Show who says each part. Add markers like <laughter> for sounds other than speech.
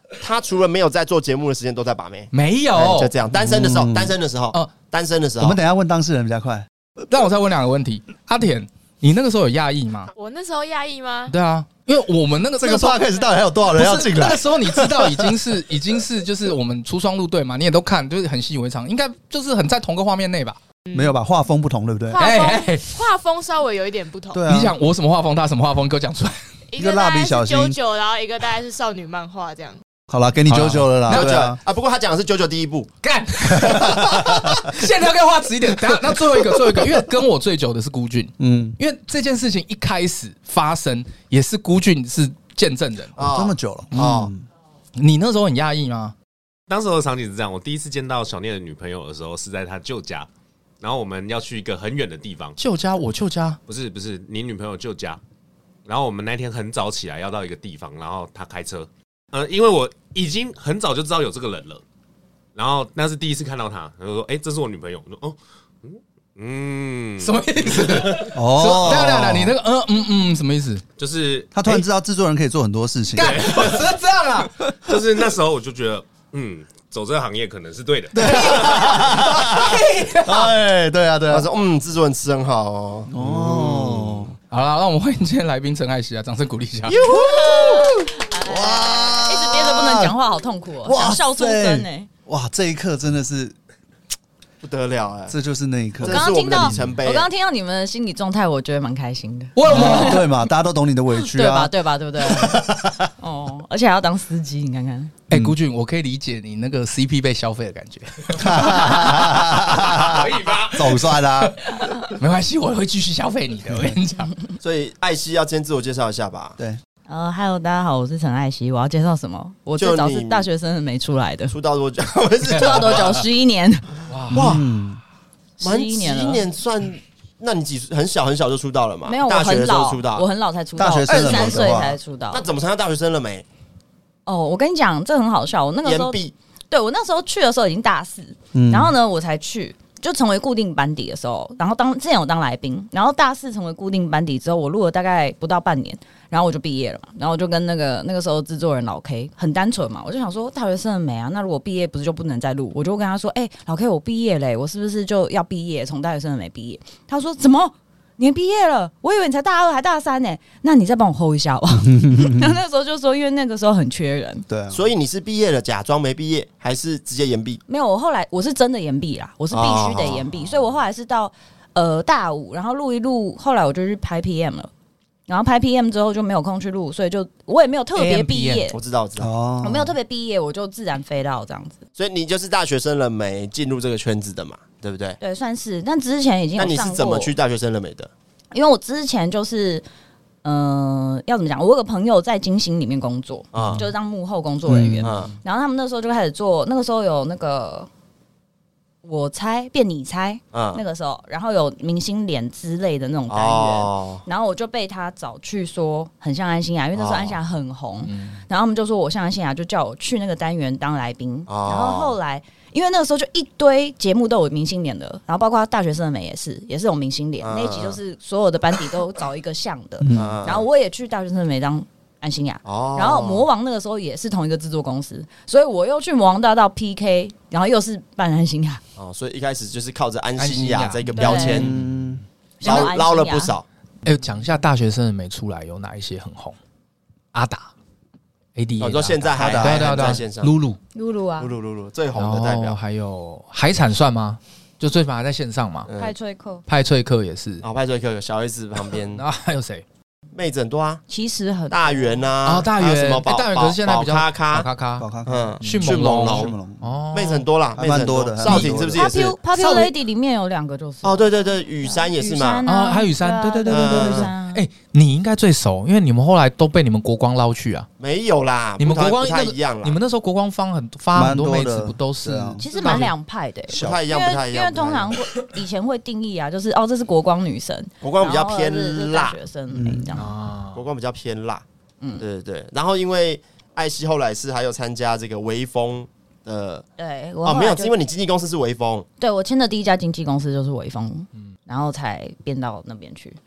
Speaker 1: 他除了没有在做节目的时间，都在把妹。
Speaker 2: 没
Speaker 1: 哎
Speaker 2: 有，
Speaker 1: 就这样，单身的时候，单身的时候，
Speaker 2: 哦
Speaker 1: 单身的时候，
Speaker 3: 哦嗯我们等一下问当事人比较快。
Speaker 2: 让我再问两个问题，阿田，你那个时候有压抑吗？
Speaker 4: 我那时候压抑吗？
Speaker 3: 嗯
Speaker 2: 对啊，因为我们那个那时候
Speaker 3: podcast 到底还有多少
Speaker 2: 不是那个？时候你知道已经是 <laughs> 已经是就是我们出双入对嘛，你也都看，就是很习以为常，应该就是很在同个画面内吧？
Speaker 3: 没有吧？画风不同，对不对？
Speaker 4: 画
Speaker 2: 哎哎
Speaker 4: 风画风稍微有一点不同，
Speaker 3: 对啊，
Speaker 2: 你想我什么画风，他什么画风，给我讲出来。
Speaker 4: 一
Speaker 3: 一个
Speaker 4: 个
Speaker 3: 蜡
Speaker 4: 大
Speaker 3: 笔
Speaker 4: 概
Speaker 3: 小
Speaker 4: 是
Speaker 3: 新
Speaker 4: 九九，然后一个大概是少女漫画这样。
Speaker 3: 好了，给你九九了啦，
Speaker 1: 九
Speaker 3: 对
Speaker 1: 九
Speaker 3: 啊
Speaker 1: 啊，不过他讲的是九九第一部，
Speaker 2: 干， <laughs> 现在要给我画直一点。等一下，那最后一个，最后一个，因为跟我最久的是孤俊，
Speaker 3: 嗯，
Speaker 2: 因为这件事情一开始发生也是孤俊是见证人。
Speaker 1: 哦
Speaker 3: 这么久了，
Speaker 1: 哦
Speaker 3: 嗯，
Speaker 2: 你那时候很压抑吗？
Speaker 5: 当时的场景是这样：我第一次见到小念的女朋友的时候是在她舅家，然后我们要去一个很远的地方，
Speaker 2: 舅家，我舅家，
Speaker 5: 不是不是你女朋友舅家。然后我们那天很早起来要到一个地方，然后她开车，呃，因为我已经很早就知道有这个人了，然后那是第一次看到她，然后说：“哎、这是我女朋友。”我说：“哦，嗯嗯，
Speaker 2: 什么意思？
Speaker 3: 哦，
Speaker 2: 对对对，你那个嗯嗯嗯，什么意思？ <laughs>
Speaker 5: 就是
Speaker 3: 他突然知道制作人可以做很多事情，
Speaker 2: 干，我是这样啊。
Speaker 5: 就是那时候我就觉得，嗯，走这个行业可能是对的。
Speaker 3: <laughs> 哎，对啊，对
Speaker 1: 他
Speaker 3: 啊，
Speaker 1: 说嗯，制作人吃很好哦，
Speaker 3: 哦，
Speaker 2: 好了，让我们欢迎今天来宾陈艾希啊，掌声鼓励一下。
Speaker 6: 一直憋着不能讲话，好痛苦哦，
Speaker 3: 哇
Speaker 6: 想笑出声
Speaker 3: 塞
Speaker 6: 哎。
Speaker 3: 哇，这一刻真的是，
Speaker 1: 不得了哎，
Speaker 3: 这就是那一刻
Speaker 6: 我
Speaker 1: 这，
Speaker 6: 刚
Speaker 1: 是
Speaker 6: 刚
Speaker 1: 我们
Speaker 6: 听
Speaker 1: 的
Speaker 6: 到，
Speaker 1: 里程碑
Speaker 6: 我刚刚听到你们的心理状态，我觉得蛮开心的，
Speaker 2: 为什么？
Speaker 3: 哦对嘛？大家都懂你的委屈
Speaker 6: 对吧？
Speaker 3: 啊，
Speaker 6: 对吧？对不对？
Speaker 1: <laughs>
Speaker 6: 哦，而且还要当司机，你看看，
Speaker 2: 哎，顾俊，我可以理解你那个 CP 被消费的感觉，
Speaker 5: 可以吧？
Speaker 3: <laughs> 总算啊啦，
Speaker 2: 没关系，我会继续消费你的。我跟你讲，
Speaker 1: 所以艾希要先自我介绍一下吧，
Speaker 3: 对，
Speaker 6: 呃，Hello，大家好，我是陈艾希，我要介绍什么？我
Speaker 1: 就
Speaker 6: 最早
Speaker 1: 你
Speaker 6: 是大学生没出来的，出
Speaker 1: 出道多久？ <laughs> 我是
Speaker 6: 道多久？十一
Speaker 1: <laughs>
Speaker 6: 年，
Speaker 1: 哇，
Speaker 3: 嗯，
Speaker 6: 十
Speaker 1: 满
Speaker 6: 一年
Speaker 1: 11
Speaker 6: 了。
Speaker 1: 年算，那你几岁？很小很小就出道了嘛？
Speaker 6: 没有，我
Speaker 1: 大学
Speaker 6: 很
Speaker 1: 的时候
Speaker 6: 老
Speaker 1: 出，道，
Speaker 6: 我很老才出道，
Speaker 3: 大学
Speaker 6: 二
Speaker 3: 生的
Speaker 6: 十三岁
Speaker 3: 时候啊
Speaker 6: 才出道
Speaker 1: 那。怎么参加大学生了没？
Speaker 6: 哦，我跟你讲，这很好笑。我那个时
Speaker 1: 岩
Speaker 6: 候，
Speaker 1: 壁
Speaker 6: 对我那时候去的时候已经大四，
Speaker 3: 嗯
Speaker 6: 然后呢，我才去，就成为固定班底的时候，然后当之前有当来宾，然后大四成为固定班底之后，我录了大概不到半年，然后我就毕业了嘛，然后我就跟那个那个时候制作人老 K 很单纯嘛，我就想说大学生很美啊，那如果毕业不是就不能再录，我就跟他说，哎、老 K 我毕业嘞、我是不是就要毕业？从大学生很美毕业，他说怎么？你毕业了，我以为你才大二还大三呢、那你再帮我 hold 一下吧。 <laughs> 然后那时候就说，因为那个时候很缺人，
Speaker 3: 对啊，
Speaker 1: 所以你是毕业了，假装没毕业，还是直接延毕？
Speaker 6: 没有，我后来我是真的延毕啦，我是
Speaker 1: 哦
Speaker 6: 必须得延毕，所以我后来是到呃大五，然后录一录，后来我就去拍 PM 了，然后拍 PM 之后就没有空去录，所以就我也没有特别
Speaker 2: AM
Speaker 6: 毕业，
Speaker 1: 我知道，我知道。
Speaker 3: 哦
Speaker 6: 我没有特别毕业，我就自然飞到这样子，
Speaker 1: 所以你就是大学生了没进入这个圈子的嘛，对不对？
Speaker 6: 对，算是。但之前已经
Speaker 1: 那
Speaker 6: 有
Speaker 1: 你
Speaker 6: 上
Speaker 1: 是
Speaker 6: 过，
Speaker 1: 怎么去大学生了没的？
Speaker 6: 因为我之前就是。嗯、要怎么讲？我有个朋友在金星里面工作，
Speaker 1: 啊
Speaker 6: 就是当幕后工作人员。
Speaker 1: 嗯，
Speaker 6: 然后他们那时候就开始做，那个时候有那个我猜变你猜，那
Speaker 1: 嗯，
Speaker 6: 个时候，然后有明星脸之类的那种单元。
Speaker 1: 哦，
Speaker 6: 然后我就被他找去说很像安心啊雅，因为那时候安心雅很红，
Speaker 2: 嗯
Speaker 6: 然后他们就说我像安心啊雅，就叫我去那个单元当来宾。
Speaker 1: 哦
Speaker 6: 然后后来，因为那个时候就一堆节目都有明星脸的，然后包括大学生的美也是，也是有明星脸。
Speaker 1: 嗯
Speaker 6: 那一集就是所有的班底都找一个像的，
Speaker 1: 嗯
Speaker 6: 然后我也去大学生的美当安心雅，
Speaker 1: 哦，
Speaker 6: 然后魔王那个时候也是同一个制作公司，所以我又去魔王大道 PK，然后又是扮安心啊雅，
Speaker 1: 哦，所以一开始就是靠着安
Speaker 2: 安
Speaker 1: 心
Speaker 2: 心
Speaker 1: 雅
Speaker 2: 雅
Speaker 1: 这个标签
Speaker 3: 嗯，
Speaker 6: 然后
Speaker 1: 捞
Speaker 6: 安心
Speaker 1: 捞了
Speaker 6: 雅
Speaker 1: 不少。
Speaker 2: 哎，讲一下大学生的没出来有哪一些很红？阿达， AD，
Speaker 1: 哦你说现在还
Speaker 2: 对啊
Speaker 1: 还
Speaker 2: 对啊
Speaker 1: 还
Speaker 2: 对啊
Speaker 1: 在线上
Speaker 2: 露露，
Speaker 6: 露露啊
Speaker 1: 露，露露露最红
Speaker 2: 然
Speaker 1: 的代
Speaker 2: 后
Speaker 1: 表，
Speaker 2: 还有海产算吗？就最起码还在线上嘛，
Speaker 1: 嗯
Speaker 6: 派吹扣，
Speaker 2: 派翠克也是
Speaker 1: 然，后派瑞克小 S 旁边
Speaker 2: <laughs> 然后还有谁？
Speaker 1: 妹子很多啊，
Speaker 6: 其实很
Speaker 1: 大圆啊，
Speaker 2: 哦大圆
Speaker 1: 还有什么宝
Speaker 2: 哎大圆
Speaker 1: 宝
Speaker 2: 可是现在比较
Speaker 1: 宝咖
Speaker 2: 卡
Speaker 1: 咖，
Speaker 2: 卡卡
Speaker 3: 宝咖咖
Speaker 1: 嗯，
Speaker 2: 迅
Speaker 1: 迅
Speaker 2: 猛
Speaker 1: 猛
Speaker 3: 迅
Speaker 1: 龙，
Speaker 3: 猛龙，
Speaker 2: 哦，
Speaker 1: 妹子很多啦，
Speaker 3: 还
Speaker 1: 妹子很
Speaker 3: 蛮多的还蛮
Speaker 1: 少婷是不是也是
Speaker 6: Papu？Papu
Speaker 2: 少女
Speaker 6: Lady 里面有两个就是
Speaker 1: 哦，对对对，雨山也是嘛
Speaker 6: 雨，
Speaker 2: 啊，还有雨山，对
Speaker 6: 对
Speaker 2: 对
Speaker 6: 啊
Speaker 2: 对对对对
Speaker 1: 嗯
Speaker 2: 对。
Speaker 6: 啊
Speaker 2: 哎，你应该最熟，因为你们后来都被你们国光捞去啊。
Speaker 1: 没有啦，
Speaker 2: 你们
Speaker 1: 不太
Speaker 2: 国光
Speaker 1: 不太
Speaker 2: 那个
Speaker 1: 一样啦，
Speaker 2: 你们那时候国光方很发很多妹
Speaker 3: 蛮多
Speaker 2: 子，
Speaker 3: 的
Speaker 2: 不都是
Speaker 3: 对啊？
Speaker 6: 其实蛮两派的、
Speaker 1: 不太一
Speaker 6: 因
Speaker 1: 样，
Speaker 6: 为
Speaker 1: 不太一
Speaker 6: 因
Speaker 1: 样，
Speaker 6: 为
Speaker 1: 不太
Speaker 6: 通
Speaker 1: 一样
Speaker 6: 常会以前会定义啊，就是哦，这是国光女生，
Speaker 1: 国光比较
Speaker 6: 然后是
Speaker 1: 偏辣嗯
Speaker 6: 大，学生哎这样。
Speaker 2: 啊
Speaker 1: 国，光比较偏辣，
Speaker 6: 嗯
Speaker 1: 对对对。然后因为艾希后来是还有参加这个微风的
Speaker 6: 对，我
Speaker 1: 哦，
Speaker 6: 后
Speaker 1: 没
Speaker 6: 来
Speaker 1: 有，
Speaker 6: 就是
Speaker 1: 因为你经纪公司是微风，
Speaker 6: 对我签的第一家经纪公司就是微风，
Speaker 1: 嗯
Speaker 6: 然后才变到那边去。